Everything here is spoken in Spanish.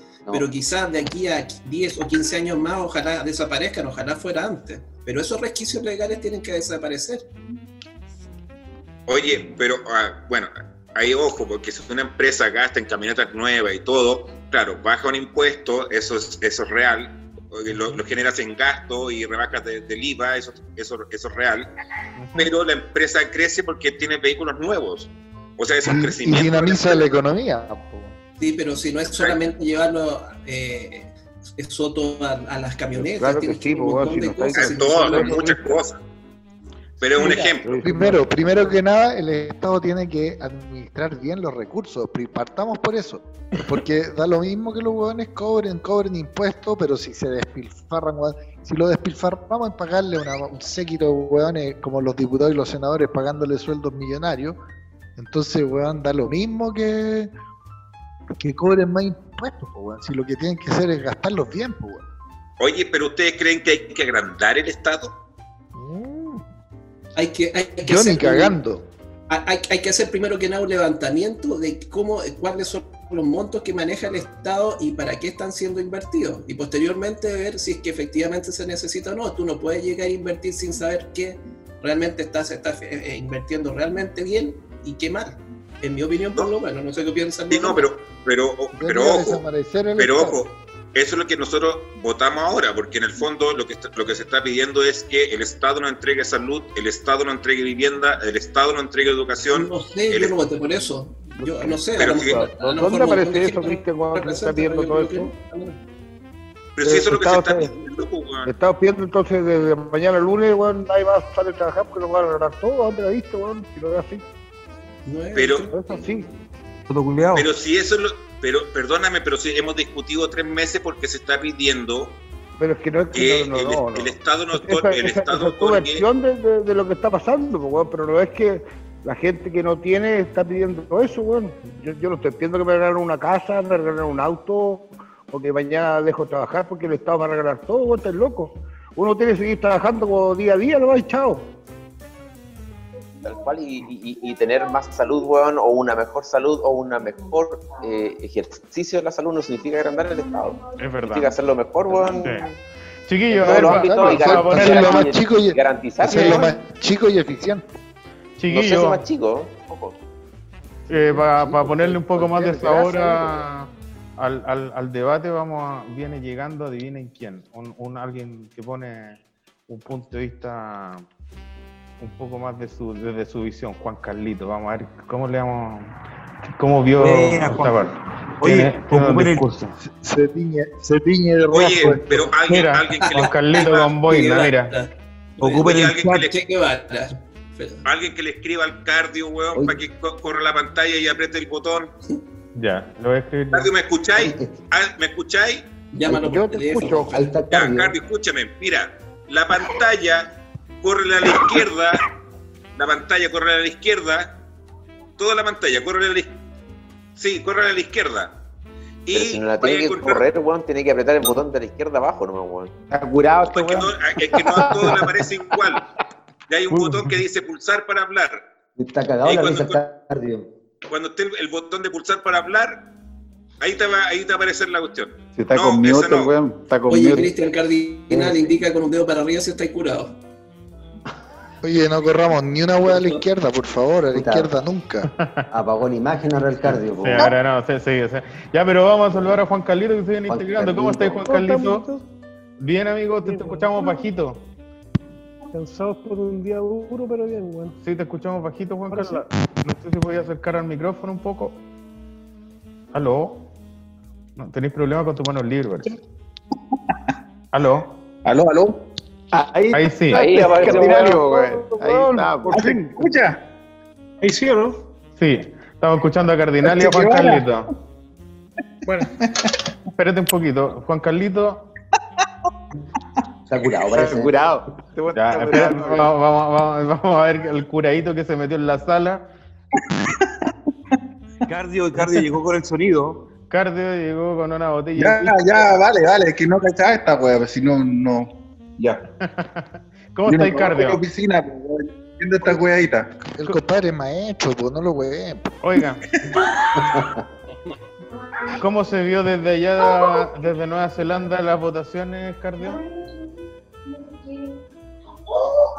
No. Pero quizás de aquí a 10 o 15 años más, ojalá desaparezcan, ojalá fuera antes. Pero esos registros legales tienen que desaparecer. Oye, pero ah, bueno, ahí ojo, porque si una empresa gasta en camionetas nuevas y todo, claro, baja un impuesto, eso es, eso es real, lo, lo generas en gasto y rebajas de- del IVA, eso, eso, eso es real, pero la empresa crece porque tiene vehículos nuevos. O sea, es un Y, y crecimiento. dinamiza la economía. Sí, pero si no es solamente llevarlo eh, soto a, a las camionetas, Claro que sí, un pues, montón si de no cosas. Todo, muchas cosas. Pero es un Mira, ejemplo. Primero, primero que nada, el Estado tiene que administrar bien los recursos. Partamos por eso. Porque da lo mismo que los hueones cobren, cobren impuestos, pero si se despilfarran, si lo despilfarramos en pagarle una- un séquito de hueones como los diputados y los senadores pagándole sueldos millonarios, entonces, hueón, da lo mismo que, que cobren más impuestos, hueón. Si lo que tienen que hacer es gastarlos bien, hueón. Oye, pero ¿ustedes creen que hay que agrandar el Estado? Hay que, hay que Yo ni hacer- cagando. hay, hay que hacer primero que nada un levantamiento de cómo, cuáles son los montos que maneja el Estado y para qué están siendo invertidos. Y posteriormente ver si es que efectivamente se necesita o no. Tú no puedes llegar a invertir sin saber qué realmente estás, estás eh, eh, invirtiendo realmente bien y qué mal. En mi opinión, por lo menos. No sé qué piensan. Sí, no, pero, pero, pero ojo, Pero ojo, eso es lo que nosotros votamos ahora, porque en el fondo lo que, está- lo que se está pidiendo es que el Estado no entregue salud, el Estado no entregue vivienda, el Estado no entregue educación. No sé, el- yo no voté por eso. Yo no sé, Pero lo que- lo ¿Dónde aparece eso, Cristian, cuando está pidiendo todo esto? Pero si eso es lo que se Estado está pidiendo, pues, weón. Estamos pidiendo entonces desde mañana al lunes, weón, nadie va a salir a trabajar porque nos van a agarrar todo, ¿dónde la viste, weón? Si lo ve así, No es- Pero, pero es así. Todo culiao. pero si eso es lo, pero perdóname, pero si hemos discutido tres meses porque se está pidiendo Pero es que no es que que no, el, no, el. Estado no, Esa, el esa- Estado esa es tu versión de, de- de lo que está pasando, pues, pero no es que la gente que no tiene está pidiendo todo eso, weón. Yo, yo no estoy pidiendo que me regalen una casa, me regalen un auto, o que mañana dejo de trabajar porque el Estado va a regalar todo, weón, estás loco. Uno tiene que seguir trabajando como día a día, no va chao. Tal cual, y, y- y tener más salud, weón, o una mejor salud, o una mejor eh, ejercicio de la salud no significa agrandar el Estado. Es Significa verdad. hacerlo mejor, weón. Sí. Chiquillos, En a ver, y garantizar- Hacerlo más chico y- garantizar Hacerlo no más chico y eficiente. sé si más chico. ojo. eh, para ponerle un poco más de sabor a- al, al- al debate, vamos a, viene llegando, adivinen quién, un, un alguien que pone un punto de vista un poco más de su, desde su visión, Juan Carlito, vamos a ver cómo le vamos, cómo vio esta Juan. parte. Oye. Se tiñe, se tiñe de rojo. Oye, pero alguien, Mira, alguien que le Juan Carlito escriba- con boina, mira. Ocupen Oye, el alguien que le- alguien que le escriba al cardio, weón, Oye. para que co- corra la pantalla y apriete el botón. Ya, lo voy a escribir. Cardio, ¿me escucháis? Ah, ¿Me escucháis? Llámalo Yo por te teléfono. escucho. Está el Ya, cardio. Cardio, escúchame. Mira, la pantalla corre a la izquierda, la pantalla corre a la izquierda, toda la pantalla corre a la izquierda. Sí, corre a la izquierda. Y Pero si no la tiene que encontrar- correr, weón, tiene que apretar el botón de la izquierda abajo nomás, weón. Está curado este Es que, no, weón. es que no a todos le aparece igual. Y hay un botón que dice pulsar para hablar. Está cagado la cuando- cardio. Cuando esté el, el botón de pulsar para hablar, ahí te va, ahí te va a aparecer la cuestión. Si está No, con no. weón. Está con Oye. Cristian Cardinal indica con un dedo para arriba si estáis curado. Oye, no corramos ni una hueá a la izquierda, por favor, a la Puta. izquierda nunca. Apagó la imagen ahora el cardio. Sí, ahora no, sí, sí, sí. Ya, pero vamos a saludar a Juan Carlito que se viene Juan integrando. ¿Cómo estáis, Juan Carlito? Bien, amigo, te, te escuchamos bajito. Cansados por un día duro, pero bien, weón. Sí, te escuchamos bajito, Juan Carlos. No sé si podía acercar al micrófono un poco. ¿Aló? No, tenéis problemas con tu mano libre. ¿Aló? Aló, aló. Ahí, Ahí sí. Ahí weón. Ahí está. por fin. ¿Escucha? Ahí sí o no? Sí, estamos escuchando a Cardinal y a Este Juan que vara. Carlito. Bueno, espérate un poquito. Juan Carlito. Está curado, parece. curado. Ya, espera, vamos, vamos- vamos- vamos a ver el curadito que se metió en la sala. Cardio, Cardio llegó con el sonido. Cardio llegó con una botella. Ya, ya, vale, vale, es que no cachaba esta pues, si no, no. Ya. ¿Cómo Yo no estáis, trabajo en la Cardio? oficina, pues, viendo esta weadita. El compadre es maestro, pues no lo hueven. Oiga. ¿Cómo se vio desde allá, desde Nueva Zelanda, las votaciones, Cardio?